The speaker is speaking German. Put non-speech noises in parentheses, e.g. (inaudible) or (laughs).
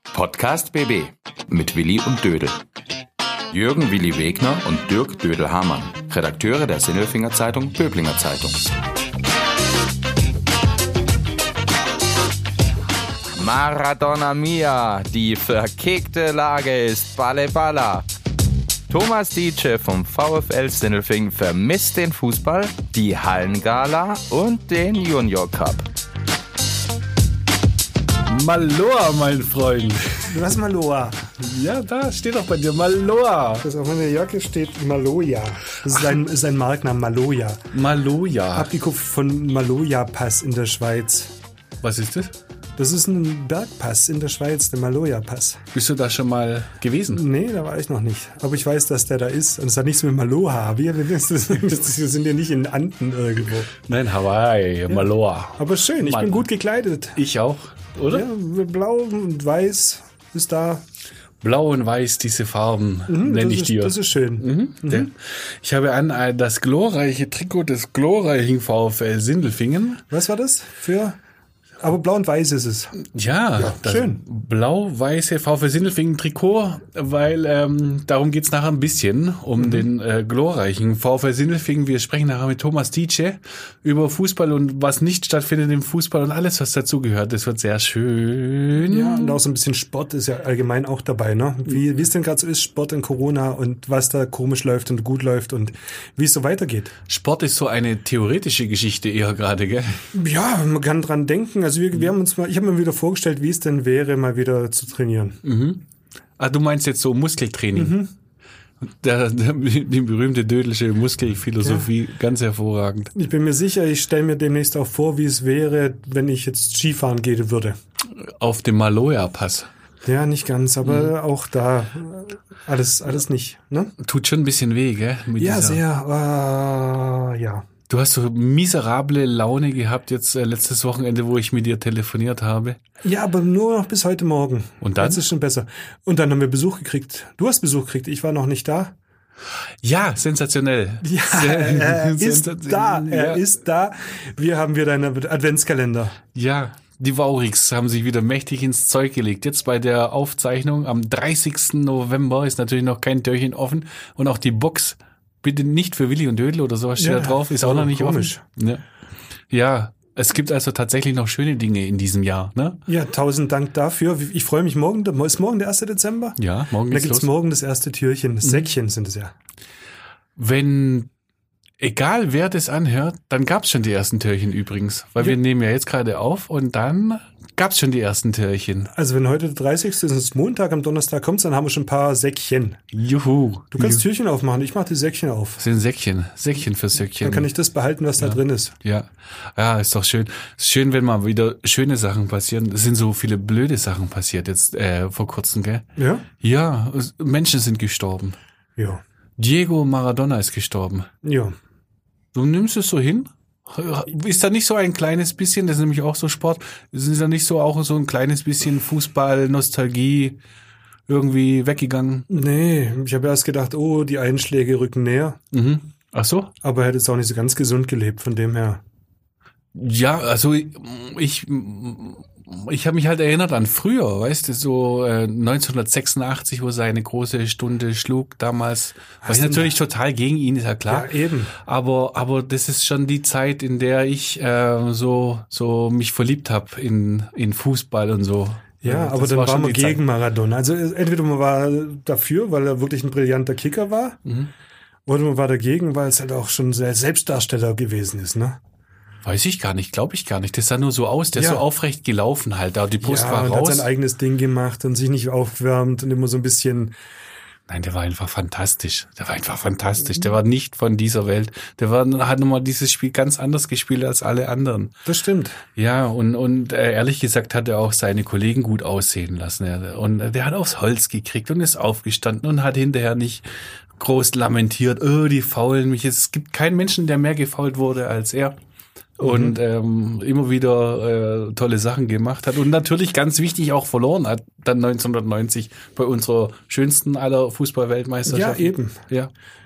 Podcast BB mit Willi und Dödel. Jürgen Willi Wegner und Dirk Dödel-Hamann, Redakteure der Sinnelfinger Zeitung Böblinger Zeitung. Maradona Mia, die verkickte Lage ist Balle Balla. Thomas Dietsche vom VfL Sindelfing vermisst den Fußball, die Hallengala und den Junior Cup. Maloa, mein Freund. Was Maloa? Ja, da steht doch bei dir Maloa. Das auf meiner Jacke steht Maloja. Das ist ein, ist ein Markname, Maloja. Maloja. Abgekupft von Maloja Pass in der Schweiz. Was ist das? Das ist ein Bergpass in der Schweiz, der Maloja Pass. Bist du da schon mal gewesen? Nee, da war ich noch nicht. Aber ich weiß, dass der da ist. Und es hat nichts mit Maloha. Wir, (laughs) wir sind ja nicht in Anden irgendwo. Nein, Hawaii, Maloa. Aber schön, ich Mann. bin gut gekleidet. Ich auch, oder? Ja, blau und weiß ist da. Blau und Weiß, diese Farben nenne das ich ist, dir. Das ist schön. Der- Ich habe an äh, das glorreiche Trikot des glorreichen VfL Sindelfingen. Was war das für? Aber blau und weiß ist es. Ja, das schön. Blau-weiße VfL Sindelfingen Trikot, weil ähm, darum geht's nachher ein bisschen um Mhm. den äh, glorreichen VfL Sindelfingen. Wir sprechen nachher mit Thomas Dietsche über Fußball und was nicht stattfindet im Fußball und alles, was dazugehört. Das wird sehr schön. Ja, und auch so ein bisschen Sport ist ja allgemein auch dabei, ne? Wie, wie es denn gerade so ist, Sport in Corona und was da komisch läuft und gut läuft und wie es so weitergeht. Sport ist so eine theoretische Geschichte eher gerade, gell? Ja, man kann dran denken. Also wir, wir haben uns mal, ich habe mir wieder vorgestellt, wie es denn wäre, mal wieder zu trainieren. Ah, du meinst jetzt so Muskeltraining. Der, der, die berühmte dödelsche Muskelphilosophie, ganz hervorragend. Ich bin mir sicher, ich stelle mir demnächst auch vor, wie es wäre, wenn ich jetzt Skifahren gehen würde. Auf dem Maloja-Pass. Ja, nicht ganz, aber auch da alles, alles nicht. Ne? Tut schon ein bisschen weh, gell? Ja, sehr. Äh, ja. Du hast so miserable Laune gehabt jetzt äh, letztes Wochenende, wo ich mit dir telefoniert habe. Ja, aber nur noch bis heute Morgen. Und dann? Jetzt ist schon besser. Und dann haben wir Besuch gekriegt. Du hast Besuch gekriegt, ich war noch nicht da. Ja, sensationell. Ja, (laughs) er ist (laughs) da, er ja. ist da. Wir haben wieder einen Adventskalender. Ja, die Vaurix haben sich wieder mächtig ins Zeug gelegt. Jetzt bei der Aufzeichnung am 30. November ist natürlich noch kein Türchen offen und auch die Box bitte nicht für Willi und Dödel oder sowas steht Ja, da drauf, ist auch noch nicht komisch. offen. Ja. ja, es gibt also tatsächlich noch schöne Dinge in diesem Jahr, ne? Ja, tausend Dank dafür. Ich freue mich morgen. Ist morgen der 1. Dezember? Ja, morgen Da geht's gibt's los. Mhm. morgen das erste Türchen. Das Säckchen sind es ja. Wenn, egal wer das anhört, dann gab's schon die ersten Türchen übrigens. Weil wir nehmen ja jetzt gerade auf und dann gab's schon die ersten Türchen. Also wenn heute der 30. ist, ist es Montag, am Donnerstag kommt's, dann haben wir schon ein paar Säckchen. Juhu. Du kannst Türchen aufmachen. Ich mache die Säckchen auf. Das sind Säckchen. Säckchen für Säckchen. Dann kann ich das behalten, was da drin ist. Ja, ja, ist doch schön. Ist schön, wenn mal wieder schöne Sachen passieren. Es sind so viele blöde Sachen passiert jetzt äh, vor kurzem, gell? Ja? Ja, es- Menschen sind gestorben. Ja. Diego Maradona ist gestorben. Ja. Du nimmst es so hin? Ist da nicht so ein kleines bisschen, das ist nämlich auch so Sport, ist da nicht so auch so ein kleines bisschen Fußball, Nostalgie irgendwie weggegangen? Nee, ich habe erst gedacht, oh, die Einschläge rücken näher. Mhm. Ach so? Aber er hat jetzt auch nicht so ganz gesund gelebt, von dem her. Ja, also ich, ich habe mich halt erinnert an früher, weißt du, so äh, 1986, wo seine große Stunde schlug damals. War ich natürlich total gegen ihn, ist ja klar. Ja, eben. Aber aber das ist schon die Zeit, in der ich äh, so so mich verliebt habe in in Fußball und so. Ja, Das aber dann war waren schon wir die Zeit. gegen Maradona. Also äh, entweder man war dafür, weil er wirklich ein brillanter Kicker war, Mhm. oder man war dagegen, weil es halt auch schon sehr Selbstdarsteller gewesen ist, ne? Weiß ich gar nicht, glaube ich gar nicht. Das sah nur so aus, der ist Ja. so aufrecht gelaufen halt. Da die Brust ja, war und hat raus. sein eigenes Ding gemacht und sich nicht aufwärmt und immer so ein bisschen. Nein, der war einfach fantastisch. Der war einfach fantastisch. Der war nicht von dieser Welt. Der war, hat nochmal dieses Spiel ganz anders gespielt als alle anderen. Das stimmt. Ja, und, und äh, ehrlich gesagt hat er auch seine Kollegen gut aussehen lassen. Ja. Und äh, der hat aufs Holz gekriegt und ist aufgestanden und hat hinterher nicht groß lamentiert, oh, die faulen mich. Es gibt keinen Menschen, der mehr gefault wurde als er. Und ähm, immer wieder äh, tolle Sachen gemacht hat und natürlich ganz wichtig auch verloren hat dann 1990 bei unserer schönsten aller Ja, Fußballweltmeisterschaft. eben. Ja.